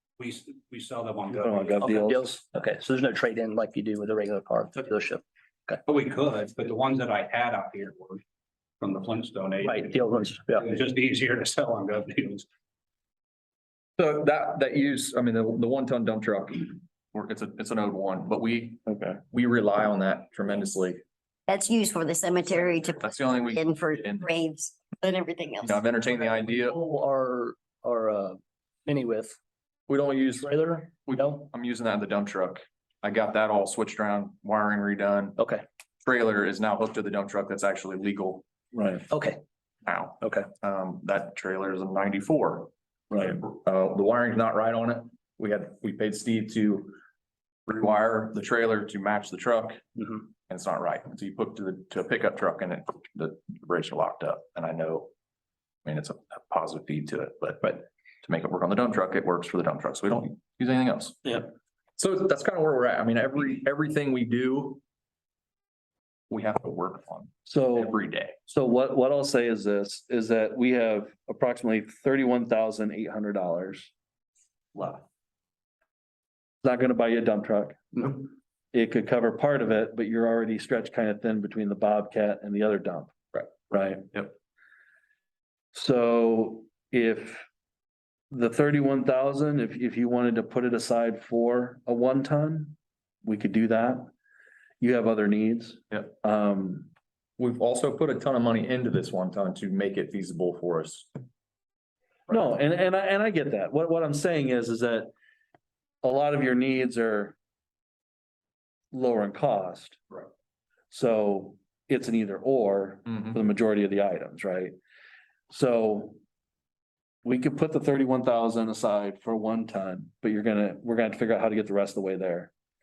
We, s- we sell them on. Oh, Go. gov Okay, deals. deals. Okay, so there's no trade in like you do with a regular car at the dealership. But we could, but the ones that I had out here were from the Flintstone age. Right, deal ones, yeah. It's just easier to sell on gov deals. So that, that use, I mean, the, the one ton dump truck, we're- it's a, it's an old one, but we, Okay, we rely on that tremendously. That's used for the cemetery to put That's the only thing we, you in for in. graves and everything else. know, I've entertained the idea. Pull Our, our, uh, mini with We don't use, trailer? we No? I'm using that in the dump truck. I got that all switched around, wiring redone. Okay, Trailer is now hooked to the dump truck that's actually legal right, okay, now. okay. Um, that trailer is a ninety-four. right. Uh, the wiring's not right on it. We had, we paid Steve to rewire the trailer to match the truck. Mhm. And it's not right. So you hook to the, to a pickup truck and it, the brakes are locked up and I know. I mean, it's a a positive feed to it, but, but to make it work on the dump truck, it works for the dump truck. So we don't use anything else. Yeah. So that's kind of where we're at. I mean, every, everything we do. We have to work on So every day. So what, what I'll say is this, is that we have approximately thirty-one thousand eight hundred dollars. left. Not gonna buy you a dump truck. No. It could cover part of it, but you're already stretched kind of thin between the Bobcat and the other dump. Right. Right? Yep. So if the thirty-one thousand, if, if you wanted to put it aside for a one-ton, we could do that. You have other needs. Yep. Um, We've also put a ton of money into this one time to make it feasible for us. No, and, and I, and I get that. What, what I'm saying is, is that a lot of your needs are lower in cost. Right. So it's an either or Mhm. for the majority of the items, right? So we could put the thirty-one thousand aside for one ton, but you're gonna, we're gonna have to figure out how to get the rest of the way there.